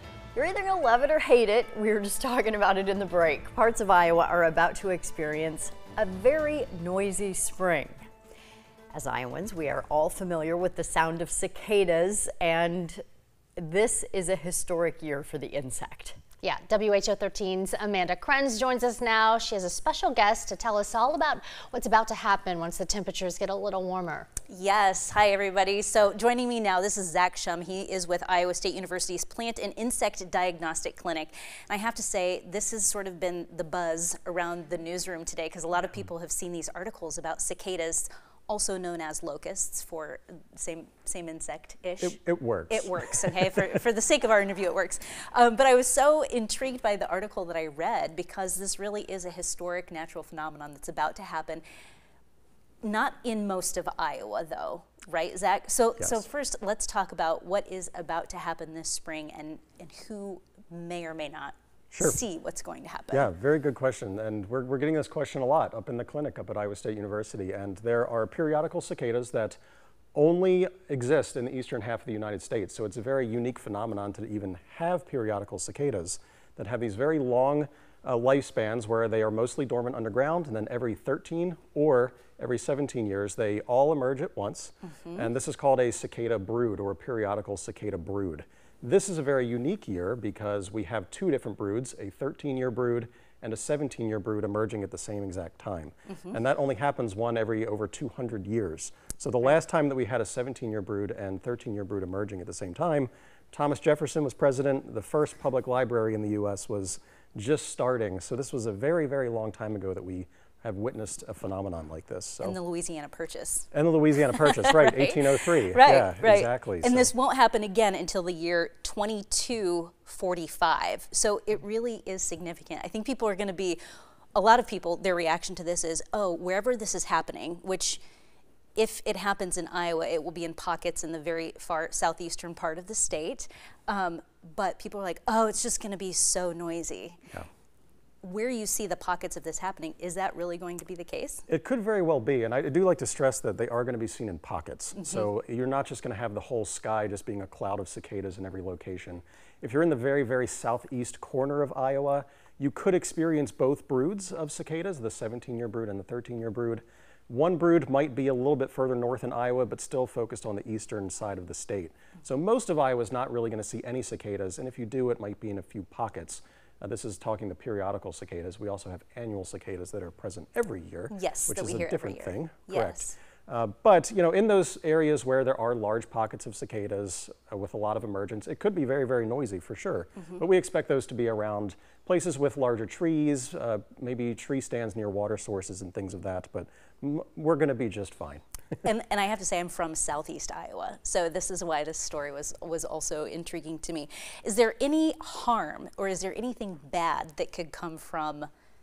You're either going to love it or hate it. We were just talking about it in the break. Parts of Iowa are about to experience a very noisy spring. As Iowans, we are all familiar with the sound of cicadas, and this is a historic year for the insect. Yeah, WHO 13's Amanda Krenz joins us now. She has a special guest to tell us all about what's about to happen once the temperatures get a little warmer. Yes, hi everybody. So joining me now, this is Zach Schumm. He is with Iowa State University's Plant and Insect Diagnostic Clinic. And I have to say, this has sort of been the buzz around the newsroom today because a lot of people have seen these articles about cicadas also known as locusts for same same insect-ish. It, it, works. It works, okay? for, for the sake of our interview, it works. Um, but I was so intrigued by the article that I read because this really is a historic natural phenomenon that's about to happen. Not in most of Iowa, though, right, Zach? So, yes. so first, let's talk about what is about to happen this spring and, and who may or may not sure. see what's going to happen? Yeah, very good question. And we're, we're getting this question a lot up in the clinic up at Iowa State University. And there are periodical cicadas that only exist in the eastern half of the United States. So it's a very unique phenomenon to even have periodical cicadas that have these very long uh, lifespans where they are mostly dormant underground and then every 13 or every 17 years they all emerge at once. Mm -hmm. And this is called a cicada brood or a periodical cicada brood. This is a very unique year because we have two different broods, a 13-year brood and a 17-year brood emerging at the same exact time. Mm -hmm. And that only happens one every over 200 years. So the last time that we had a 17-year brood and 13-year brood emerging at the same time, Thomas Jefferson was president. The first public library in the U.S. was just starting. So this was a very, very long time ago that we have witnessed a phenomenon like this. So. And the Louisiana Purchase. And the Louisiana Purchase, right, right, 1803. Right, yeah, right. exactly. And so. this won't happen again until the year 2245. So it really is significant. I think people are going to be, a lot of people, their reaction to this is, oh, wherever this is happening, which if it happens in Iowa, it will be in pockets in the very far southeastern part of the state. Um, but people are like, oh, it's just going to be so noisy. Yeah where you see the pockets of this happening, is that really going to be the case? It could very well be, and I do like to stress that they are going to be seen in pockets. Mm -hmm. So you're not just going to have the whole sky just being a cloud of cicadas in every location. If you're in the very, very southeast corner of Iowa, you could experience both broods of cicadas, the 17-year brood and the 13-year brood. One brood might be a little bit further north in Iowa, but still focused on the eastern side of the state. So most of Iowa is not really going to see any cicadas, and if you do, it might be in a few pockets. Uh, this is talking the periodical cicadas. We also have annual cicadas that are present every year, yes, which is a different thing. Correct. Uh, but you know, in those areas where there are large pockets of cicadas uh, with a lot of emergence, it could be very, very noisy for sure. Mm -hmm. But we expect those to be around places with larger trees, uh, maybe tree stands near water sources and things of that. But we're going to be just fine. and, and I have to say, I'm from Southeast Iowa, so this is why this story was was also intriguing to me. Is there any harm, or is there anything bad that could come from